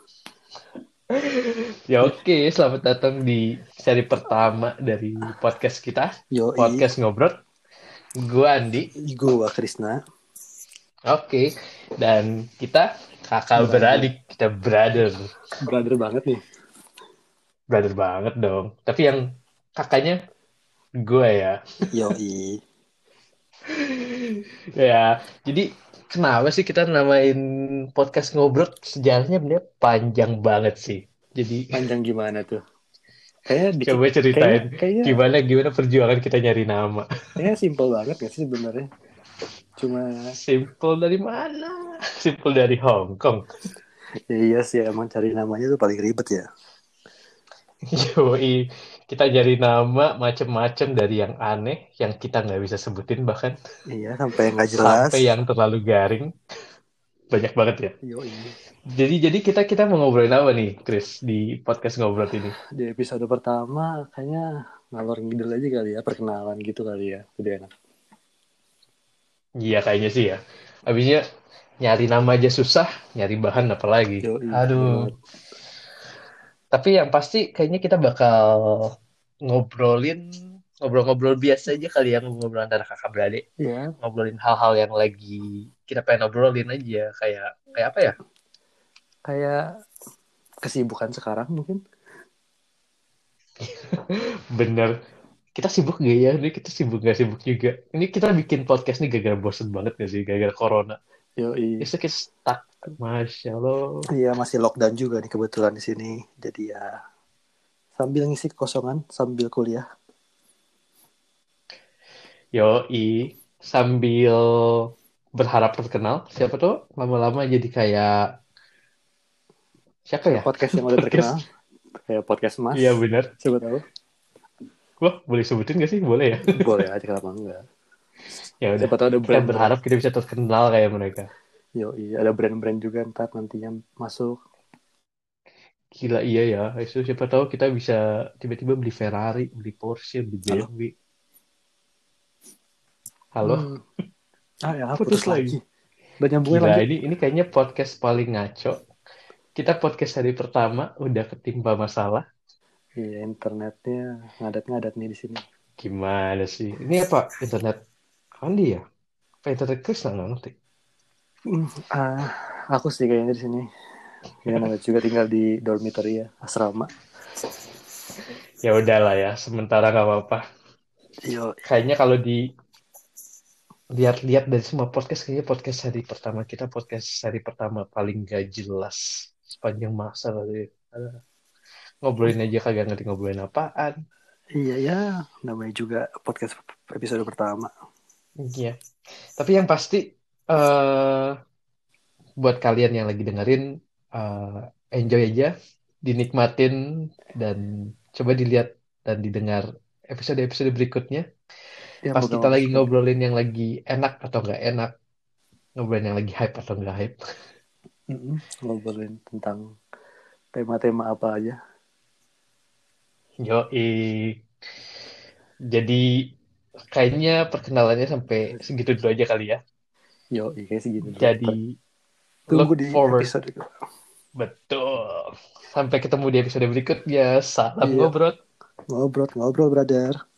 Ya oke, selamat datang di seri pertama dari podcast kita, Yo, podcast Ngobrol. Gue Andi, gua Krisna. oke, dan kita kakak Brother. beradik, kita brother, Brother banget nih. brother banget dong. Tapi yang kakaknya gue ya, Yo, ya. Jadi kenapa sih kita namain podcast Ngobrol? Sejarahnya bener panjang banget sih. Jadi Panjang gimana tuh? Kayaknya dikit- coba kayaknya, ceritain. kayaknya, gimana gimana perjuangan kita nyari nama kayaknya simple banget gak sih sebenarnya? Cuma simple dari mana simple dari Hong Kong ya iya sih emang cari namanya tuh paling ribet ya. Yoi. kita cari nama macem-macem dari yang aneh yang kita nggak bisa sebutin bahkan Iya, sampai yang nggak jelas. sampai ya. yang terlalu garing banyak banget ya Yo, jadi jadi kita kita mau ngobrolin apa nih Chris di podcast ngobrol ini Di episode pertama kayaknya ngalor ngidul aja kali ya, perkenalan gitu kali ya. Lebih enak. iya kayaknya sih ya abisnya nyari nama aja susah nyari bahan apalagi Yoi, aduh bener. Tapi yang pasti kayaknya kita bakal ngobrolin ngobrol-ngobrol biasa aja kali ya ngobrol antara kakak beradik Iya, ngobrolin hal-hal yang lagi kita pengen ngobrolin aja kayak kayak apa ya kayak kesibukan sekarang mungkin. bener kita sibuk gak ya ini kita sibuk gak sibuk juga ini kita bikin podcast nih gara-gara bosen banget gak sih gara-gara corona Yo, itu kita stuck masya allah Iya masih lockdown juga nih kebetulan di sini. Jadi ya sambil ngisi kekosongan sambil kuliah. yoi sambil berharap terkenal siapa tuh lama-lama jadi kayak siapa ya Podcast yang udah Podcast. terkenal. Kayak podcast Mas. iya bener Siapa tahu? Wah, boleh sebutin gak sih? Boleh ya? Boleh aja kenapa enggak. Ya udah. Siapa tahu ada Kita brand. berharap kita bisa terkenal kayak mereka. Yo, iya ada brand-brand juga ntar nantinya masuk. Gila iya ya. Itu siapa tahu kita bisa tiba-tiba beli Ferrari, beli Porsche, beli Halo? BMW. Halo. Hmm. Ah, ya, Putus putus, lagi. lagi. Banyak gue Gila, lagi. ini ini kayaknya podcast paling ngaco. Kita podcast hari pertama udah ketimpa masalah. Iya, internetnya ngadat-ngadat nih di sini. Gimana sih? Ini apa? Internet Andi ya? Apa internet Chris nggak ngerti? Hmm, ah, aku sih kayaknya di sini. Ya, namanya juga tinggal di dormitory ya, asrama. Ya udahlah ya, sementara nggak apa-apa. Yo, Kayaknya kalau di lihat-lihat dari semua podcast kayaknya podcast hari pertama kita podcast hari pertama paling gak jelas sepanjang masa kali ya. Aduh. ngobrolin aja kagak ngerti ngobrolin apaan iya ya, namanya juga podcast episode pertama. iya tapi yang pasti eh buat kalian yang lagi dengerin eh, enjoy aja dinikmatin dan coba dilihat dan didengar episode-episode berikutnya Ya, pas moga kita lagi masuk. ngobrolin yang lagi enak atau nggak enak ngobrolin yang lagi hype atau nggak hype Mm-mm, ngobrolin tentang tema-tema apa aja. Yoi. Jadi kayaknya perkenalannya sampai segitu dulu aja kali ya. Yo, iya kayak segini. dulu. Jadi tunggu look di forward. episode Betul. Sampai ketemu di episode berikutnya. Salam Iya. ngobrol. ngobrol, ngobrol, brother.